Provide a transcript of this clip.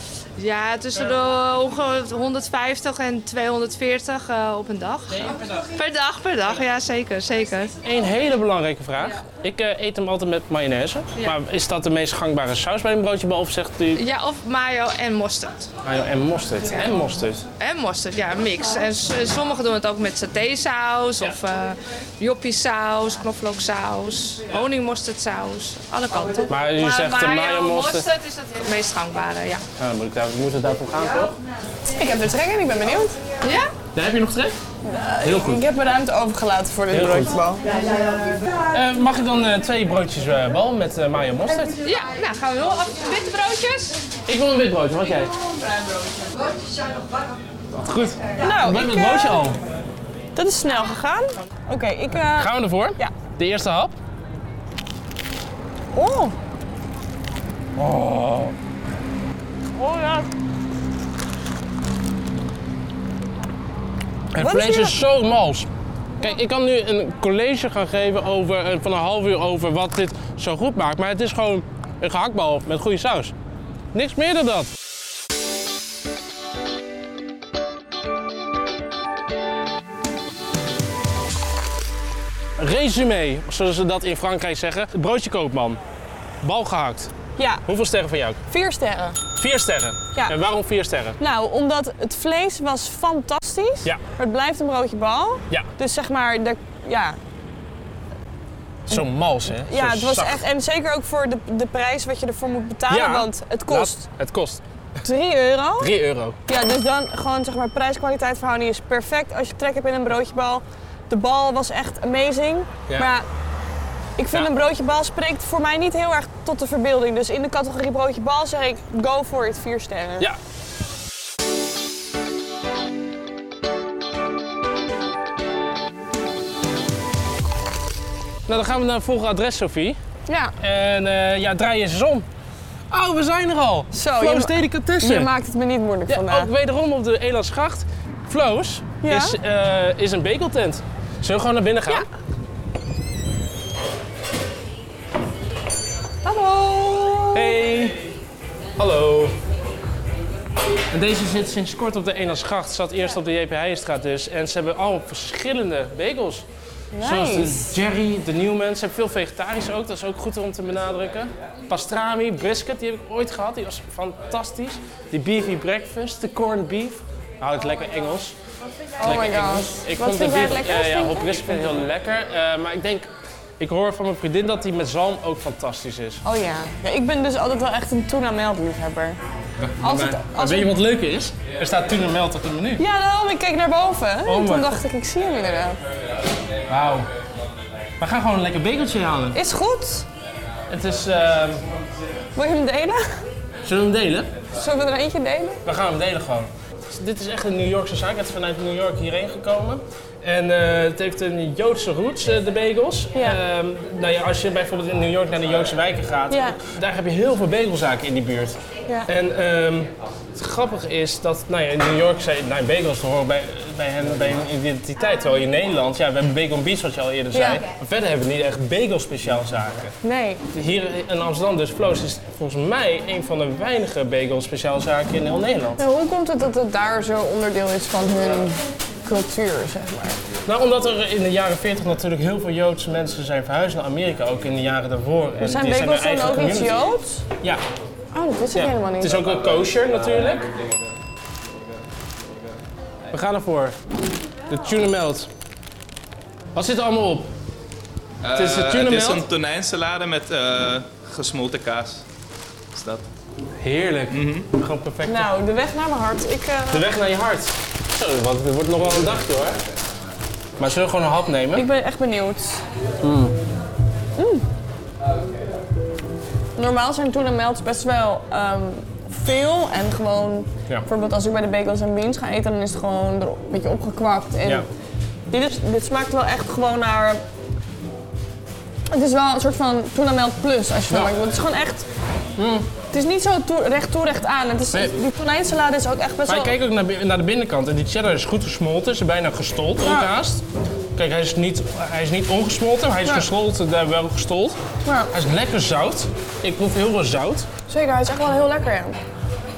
Ja, tussen de eh, ongeveer 150 en 240 eh, op een dag. per dag? Per dag, per dag, ja zeker, zeker. Eén hele belangrijke vraag. Ik eh, eet hem altijd met mayonaise. Ja. Maar is dat de meest gangbare saus bij een broodje bal? Of zegt u Ja, of mayo en mosterd. mayo en mosterd? En mosterd. En mosterd, ja, mix. En s- en sommigen doen het ook met satésaus of eh joppiesaus, knoflooksaus, honingmosterdsaus, alle kanten. Maar u zegt de mayo mosterd. is het meest gangbare, ja. Nou, dan moet ik daar, moet het daarvoor gaan, toch? Ik heb de trek in, ik ben benieuwd. Ja? Daar heb je nog trek? Heel goed. Ik heb me ruimte overgelaten voor dit Heel broodje. goed. bal. Eh, mag ik dan eh, twee broodjes eh, bal met eh, mayo en mosterd? Ja, nou gaan we door. Af- Witte broodjes? Ik wil een wit broodje, wat jij? Bruin broodje. Wat goed. Nou, We ik, hebben het eh, broodje al. dat is snel gegaan. Oké, ik... eh, Gaan we ervoor? Ja. De eerste hap. Oh. Oh. Oh ja. Het Wat is vlees is, hier- zo mals. Kijk, ik kan nu een college gaan geven over, eh, van een half uur over wat dit zo goed maakt. Maar het is gewoon een gehaktbal met goede saus. Niks meer dan dat. Resume, zoals ze dat in Frankrijk zeggen. Broodje koopman. Bal gehakt. Ja, Hoeveel sterren van jou? vier sterren. Vier sterren. Ja. En waarom vier sterren? Nou, omdat het vlees was fantastisch. Ja. Maar het blijft een broodje bal. Ja. Dus zeg maar, de, ja, Zo mals, hè? Zo ja het was zak. echt... En zeker ook voor de, de prijs wat je ervoor moet betalen. Ja. Want het kost Het kost 3 euro. 3 euro. Ja, dus dan gewoon zeg maar prijs-kwaliteit verhouding is perfect. Als je trek hebt in een broodjebal. De bal was echt amazing. Ja. Maar ja, ik vind Ja. een broodjebal spreekt voor mij niet heel erg tot de verbeelding. Dus in de categorie broodjebal zeg ik go for it, vier sterren. Ja. Nou, dan gaan we naar het volgende adres, Sophie. Ja, En eh, ja, draai eens eens om. Oh, we zijn er al. Zo, je ma- Floos je Delicatessen. maakt het me niet moeilijk Ja, vandaag. ook wederom op de Elandsgracht. Floos Ja? is, eh, is een bageltent. Zullen we gewoon naar binnen gaan? Hallo! Hey. Hallo. En deze zit sinds kort op de Elandsgracht. Zat eerst op de JP Heijenstraat dus. En ze hebben al verschillende bagels. Zoals Nice. de Jerry, de Newmans. Ze hebben veel vegetarisch ook. Dat is ook goed om te benadrukken. Pastrami, brisket, die heb ik ooit gehad. Die was fantastisch. Die beefy breakfast, de corned beef. Hou het lekker Engels. Oh my god. Engels. Ik Wat vond de vind jij het beef, lekkerst? eh, ja, vind op je? brisket vind ik heel lekker. Eh, maar ik denk, ik hoor van mijn vriendin dat die met zalm ook fantastisch is. Oh ja. Ja, Ik ben dus altijd wel echt een tuna melt liefhebber. Als het, als het- wat leuk is? Er staat tuna melt op het menu. Ja, daarom. Ik keek naar boven. Oh en toen my- dacht ik, ik zie hem inderdaad. Wauw. We gaan gewoon een lekker bekertje halen. Is goed. Het is, ehm, Wil je hem delen? zullen we hem delen? Zullen we er eentje delen? We gaan hem delen gewoon. Dus Dit is echt een New Yorkse zaak. Het is vanuit New York hierheen gekomen. En eh, het heeft een Joodse roots, eh, de bagels. Ja. Ehm, nou ja, als je bijvoorbeeld in New York naar de Joodse wijken gaat, Ja. daar heb je heel veel bagelzaken in die buurt. Ja. En ehm, het grappige is dat nou ja, in New York zei, nou, bagels horen bij, bij, hen, bij hun identiteit. Terwijl in Nederland, ja, we hebben Bagel Beach, wat je al eerder zei. Ja. Maar verder hebben we niet echt bagel speciaal zaken. Nee. Hier in Amsterdam, dus Flo's, is volgens mij een van de weinige bagel speciaalzaken in heel Nederland. Nou, hoe komt het dat het daar zo onderdeel is van hun cultuur, zeg maar? Nou, omdat er in de jaren 40 natuurlijk heel veel Joodse mensen zijn verhuisd naar Amerika, ook in de jaren daarvoor. En Zijn die hun bagels dan eigen ook iets community. Joods? Ja, Oh, dat wist ik ja. helemaal niet. Het is ook een kosher natuurlijk. We gaan ervoor. De tuna melt. Wat zit er allemaal op? het is de Eh, tuna het is melt. een tonijnsalade met eh, gesmolten kaas. Is dat? Heerlijk. Mhm. Gewoon perfect. Nou, de weg naar mijn hart. Ik, eh, De weg naar je hart. Zo, want het wordt nog wel een dagje hoor. Maar zullen we gewoon een hap nemen? ik ben echt benieuwd. Hmm. Mm. Normaal zijn tuna melts best wel ehm, veel. En gewoon, Ja. bijvoorbeeld als ik bij de bagels en beans ga eten, dan is het gewoon er een beetje opgekwakt. En Ja. dit, is, dus, dit smaakt wel echt gewoon naar... Het is wel een soort van tuna melt plus, als je dat Ja. Hmm. wil. Het is gewoon echt... Het is niet zo toe- recht toe, recht aan. Het is, Nee. Die tonijnsalade is ook echt best Maar wel... ik kijk ook naar, bi- naar de binnenkant en die cheddar is goed gesmolten, is bijna gestold ook Ja. haast. Kijk, hij is niet, hij is niet ongesmolten, maar hij is Ja. gesmolten, daar wel gestold. Ja. Hij is lekker zout. Ik proef heel veel zout. Zeker, hij is echt wel heel lekker, ja.